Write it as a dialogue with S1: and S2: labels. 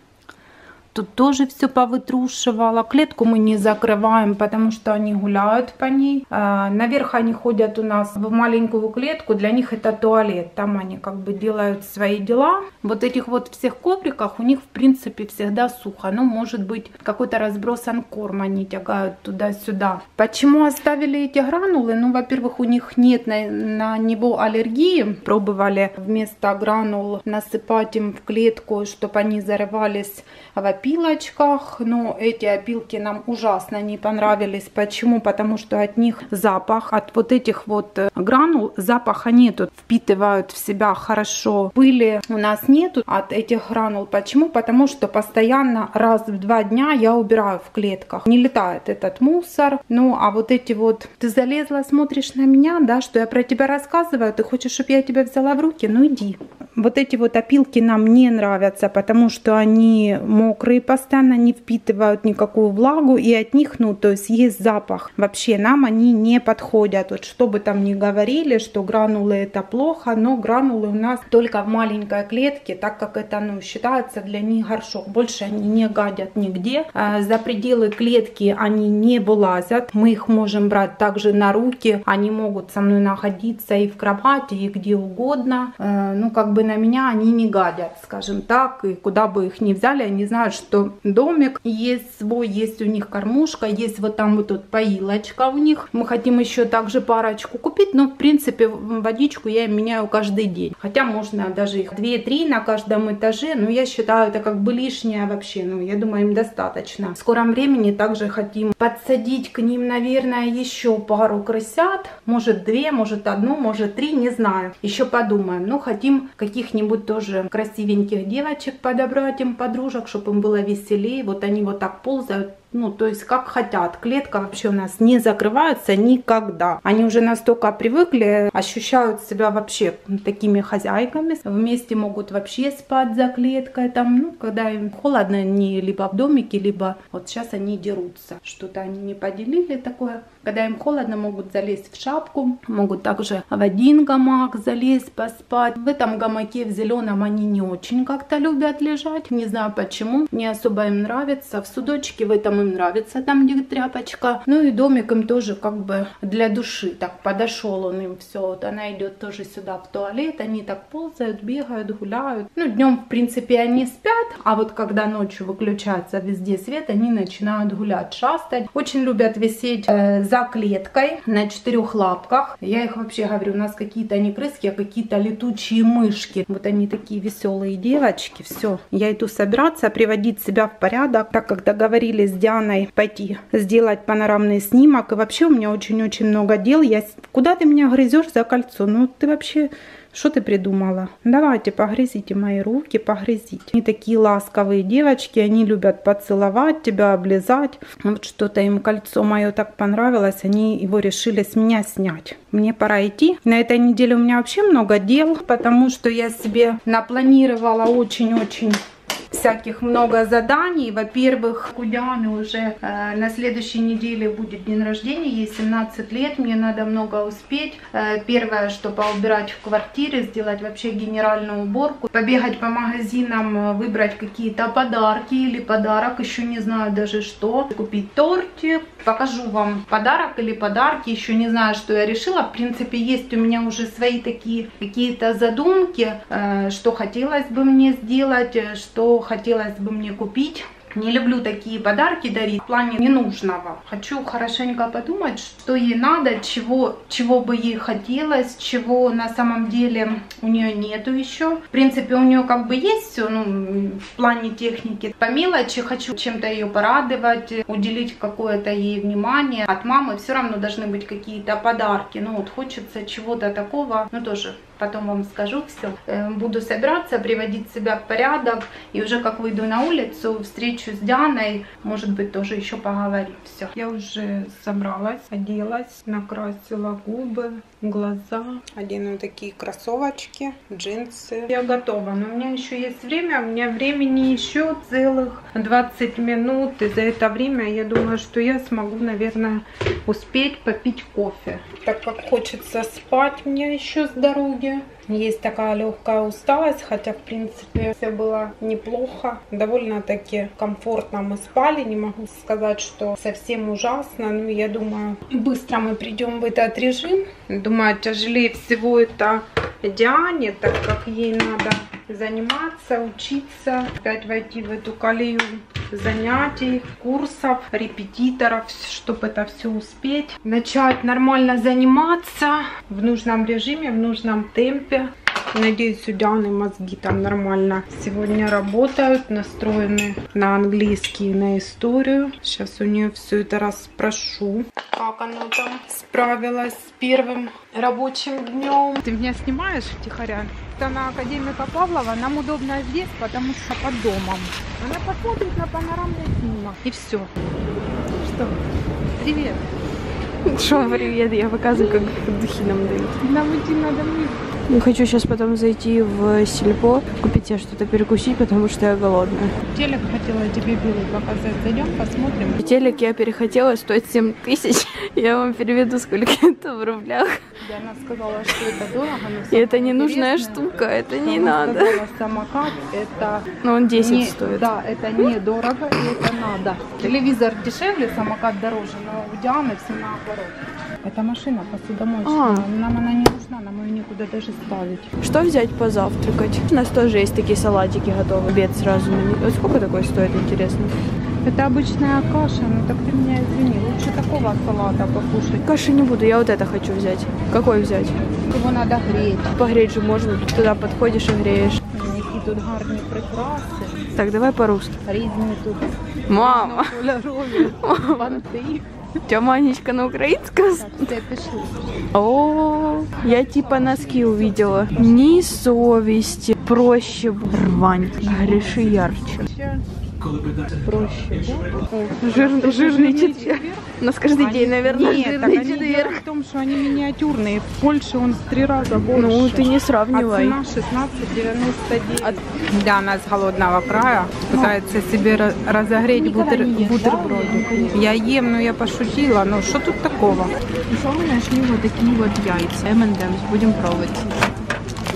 S1: Тут тоже все повытрушивала. Клетку мы не закрываем, потому что они гуляют по ней. А, наверх они ходят у нас в маленькую клетку. Для них это туалет. Там они как бы делают свои дела. Вот этих вот всех ковриках у них в принципе всегда сухо. Ну, может быть, какой-то разбросан корм они тягают туда-сюда. Почему оставили эти гранулы? Ну, во-первых, у них нет на, на него аллергии. Пробовали вместо гранул насыпать им в клетку, чтобы они зарывались в опилочках, но эти опилки нам ужасно не понравились. Почему? Потому что от них запах, от вот этих вот э, гранул запаха нету, впитывают в себя хорошо. Пыли у нас нету от этих гранул. Почему? Потому что постоянно раз в два дня я убираю в клетках. Не летает этот мусор. Ну, а вот эти вот... Ты залезла, смотришь на меня, да, что я про тебя рассказываю, ты хочешь, чтобы я тебя взяла в руки? Ну, иди. Вот эти вот опилки нам не нравятся, потому что они мокрые которые постоянно не впитывают никакую влагу, и от них, ну, то есть есть запах. Вообще нам они не подходят. Вот что бы там ни говорили, что гранулы это плохо, но гранулы у нас только в маленькой клетке, так как это, ну, считается для них горшок. Больше они не гадят нигде. А за пределы клетки они не вылазят. Мы их можем брать также на руки. Они могут со мной находиться и в кровати, и где угодно. Э, ну, как бы на меня они не гадят, скажем так. И куда бы их ни взяли, они знают, что домик есть свой, есть у них кормушка, есть вот там вот тут поилочка у них. Мы хотим еще также парочку купить, но в принципе водичку я меняю каждый день. Хотя можно даже их 2-3 на каждом этаже, но я считаю это как бы лишнее вообще. Ну, я думаю, им достаточно. В скором времени также хотим подсадить к ним, наверное, еще пару крысят. Может две, может одну, может три, не знаю. Еще подумаем. Ну, хотим каких-нибудь тоже красивеньких девочек подобрать им подружек, чтобы им было веселее. Вот они вот так ползают ну, то есть как хотят. Клетка вообще у нас не закрывается никогда. Они уже настолько привыкли, ощущают себя вообще такими хозяйками. Вместе могут вообще спать за клеткой. Там, ну, когда им холодно, они либо в домике, либо вот сейчас они дерутся. Что-то они не поделили такое. Когда им холодно, могут залезть в шапку, могут также в один гамак залезть, поспать. В этом гамаке в зеленом они не очень как-то любят лежать. Не знаю почему, не особо им нравится. В судочке в этом им нравится, там где тряпочка. Ну и домик им тоже как бы для души. Так подошел он им все. Вот она идет тоже сюда в туалет, они так ползают, бегают, гуляют. Ну днем в принципе они спят, а вот когда ночью выключается везде свет, они начинают гулять, шастать. Очень любят висеть э, за клеткой на четырех лапках. Я их вообще говорю, у нас какие-то не крыски, а какие-то летучие мышки. Вот они такие веселые девочки. Все, я иду собираться, приводить себя в порядок, так как договорились с Дианой пойти сделать панорамный снимок. И вообще у меня очень-очень много дел. Я... Куда ты меня грызешь за кольцо? Ну ты вообще что ты придумала? Давайте, погрызите мои руки, погрызите. Они такие ласковые девочки, они любят поцеловать тебя, облизать. Вот что-то им кольцо мое так понравилось, они его решили с меня снять. Мне пора идти. На этой неделе у меня вообще много дел, потому что я себе напланировала очень-очень всяких много заданий. Во-первых, Дианы уже э, на следующей неделе будет день рождения, ей 17 лет, мне надо много успеть. Э, первое, что поубирать в квартире, сделать вообще генеральную уборку, побегать по магазинам, э, выбрать какие-то подарки или подарок, еще не знаю даже что, купить тортик, покажу вам подарок или подарки, еще не знаю, что я решила. В принципе, есть у меня уже свои такие какие-то задумки, э, что хотелось бы мне сделать, э, что хотелось бы мне купить. Не люблю такие подарки дарить в плане ненужного. Хочу хорошенько подумать, что ей надо, чего, чего бы ей хотелось, чего на самом деле у нее нету еще. В принципе, у нее как бы есть все, ну, в плане техники. По мелочи хочу чем-то ее порадовать, уделить какое-то ей внимание. От мамы все равно должны быть какие-то подарки. Ну, вот хочется чего-то такого, ну, тоже потом вам скажу все. Э, буду собираться, приводить себя в порядок. И уже как выйду на улицу, встречу с Дианой, может быть, тоже еще поговорим. Все. Я уже собралась, оделась, накрасила губы, глаза. Одену такие кроссовочки, джинсы. Я готова, но у меня еще есть время. У меня времени еще целых 20 минут. И за это время я думаю, что я смогу, наверное, успеть попить кофе. Так как хочется спать мне еще с дороги. Есть такая легкая усталость, хотя в принципе все было неплохо. Довольно-таки комфортно мы спали. Не могу сказать, что совсем ужасно. Но я думаю, быстро мы придем в этот режим. Думаю, тяжелее всего это Диане, так как ей надо заниматься, учиться, опять войти в эту колею занятий, курсов, репетиторов, чтобы это все успеть. Начать нормально заниматься в нужном режиме, в нужном темпе. Надеюсь, у Дианы мозги там нормально сегодня работают, настроены на английский на историю. Сейчас у нее все это расспрошу, как она там справилась с первым рабочим днем. Ты меня снимаешь, Тихоря? Это на Академика Павлова. Нам удобно здесь, потому что под домом. Она посмотрит на панорамный снимок. И все. Что? Привет.
S2: Что, я, я показываю, как духи нам дают.
S1: Нам идти надо вниз.
S2: Хочу сейчас потом зайти в сельпо, купить себе что-то перекусить, потому что я голодная.
S1: Телек хотела тебе белый показать. Зайдем, посмотрим.
S2: Телек я перехотела, стоит 7 тысяч. Я вам переведу, сколько это в рублях.
S1: Она сказала, что это дорого,
S2: но это ненужная штука, это не надо.
S1: Сказала, самокат это...
S2: Но он 10 не, стоит.
S1: Да, это недорого и это надо. Телевизор дешевле, самокат дороже, но у Дианы все наоборот. Это машина посудомоечная. А. Нам она не нужна, нам ее никуда даже ставить.
S2: Что взять позавтракать? У нас тоже есть такие салатики готовы. Обед сразу. Вот сколько такой стоит, интересно?
S1: Это обычная каша, ну так ты меня извини. Лучше такого салата покушать.
S2: Каши не буду, я вот это хочу взять. Какой взять?
S1: Его надо греть.
S2: Погреть же можно. Туда подходишь и греешь.
S1: Які тут гарні прикраси.
S2: Так, давай по-русски.
S1: Різні тут.
S2: Мама.
S1: Кольорові. Банти.
S2: Тёманечка на украинском? О, я типа носки увидела. Ни совести, проще рвань, греши ярче.
S1: Проще, да?
S2: Жир, жирный четверг. У нас каждый они, день, наверное,
S1: нет,
S2: жирный
S1: так
S2: четверг.
S1: в том, что они миниатюрные. В Польше он в три раза больше.
S2: Ну, ты не сравнивай.
S1: А цена 16,99. От... Да, она с голодного края пытается себе разогреть бутер... бутербродик. Я ем, но я пошутила. Но что тут такого?
S2: Еще мы нашли вот такие вот яйца. M&M's. Будем пробовать.